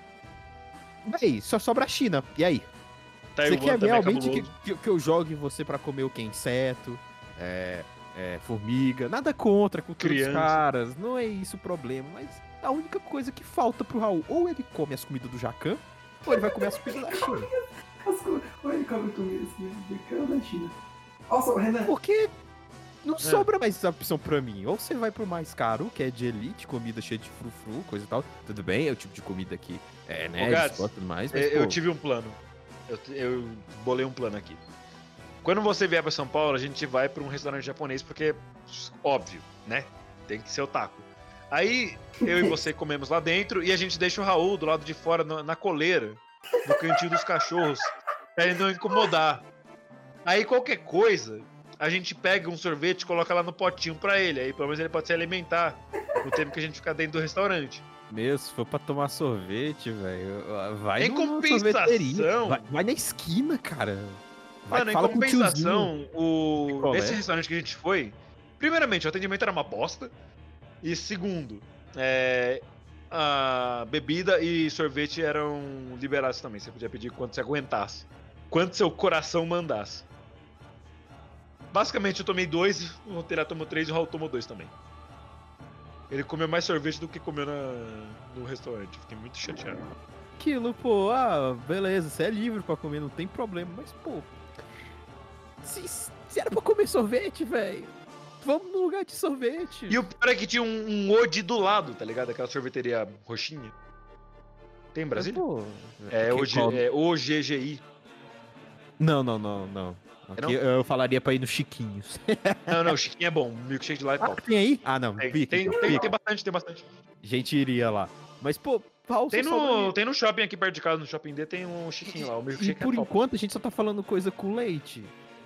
Véi, só sobra a China. E aí? Você Taiwan quer também é realmente cabuloso. que, que, que eu jogue você pra comer o que? Inseto, é, é, formiga, nada contra a cultura Criança. dos caras, não é isso o problema, mas a única coisa que falta pro Raul, ou ele come as comidas do Jacan, ou ele vai comer as comidas da China. Olha ele come comida assim, brincando da China. Nossa, Renan, Porque É. não sobra mais essa opção pra mim. Ou você vai pro mais caro, que é de elite, comida cheia de frufru, coisa e tal. Tudo bem, é o tipo de comida que é, né, Ô, eles Gats, gostam mais, mas, É, Eu pô, tive um plano. Eu, t- eu bolei um plano aqui. Quando você vier pra São Paulo, a gente vai pra um restaurante japonês, porque, óbvio, né? Tem que ser o taco. Aí eu e você comemos lá dentro e a gente deixa o Raul do lado de fora, na, na coleira, no cantinho dos cachorros, pra ele não incomodar. Aí qualquer coisa, a gente pega um sorvete e coloca lá no potinho pra ele. Aí pelo menos ele pode se alimentar no tempo que a gente ficar dentro do restaurante. Meu, se for pra tomar sorvete, velho, vai Em numa compensação- sorveteria, Vai, vai na esquina, cara. Vai, Mano, em fala com o tiozinho. é? compensação, o... Picolé. nesse restaurante que a gente foi, primeiramente, o atendimento era uma bosta. E segundo, é, a bebida e sorvete eram liberados também. Você podia pedir quanto você aguentasse. Quanto seu coração mandasse. Basicamente, eu tomei dois, o Roteira tomou três e o Raul tomou dois também. Ele comeu mais sorvete do que comeu na- no restaurante. Fiquei muito chateado. Aquilo, pô, ah, beleza, você é livre pra comer, não tem problema, mas, pô. Se, se era pra comer sorvete, velho, vamos no lugar de sorvete. E o pior é que tinha um, um Odi do lado, tá ligado? Aquela sorveteria roxinha. Tem em Brasília? Pô, É, quem hoje, come- é OGGI. Não, não, não, não. É não? Aqui eu falaria pra ir no Chiquinhos. Não, não, o Chiquinho é bom. O milkshake de lá é Ah, top. tem aí? Ah, não. Tem, pique, tem, então, tem, pique. tem bastante, tem bastante. Gente iria lá. Mas, pô, Raul, Tem só sobra no, tem no shopping aqui perto de casa, no shopping D, tem um Chiquinho lá. O E milkshake é por top. enquanto a gente só tá falando coisa com leite.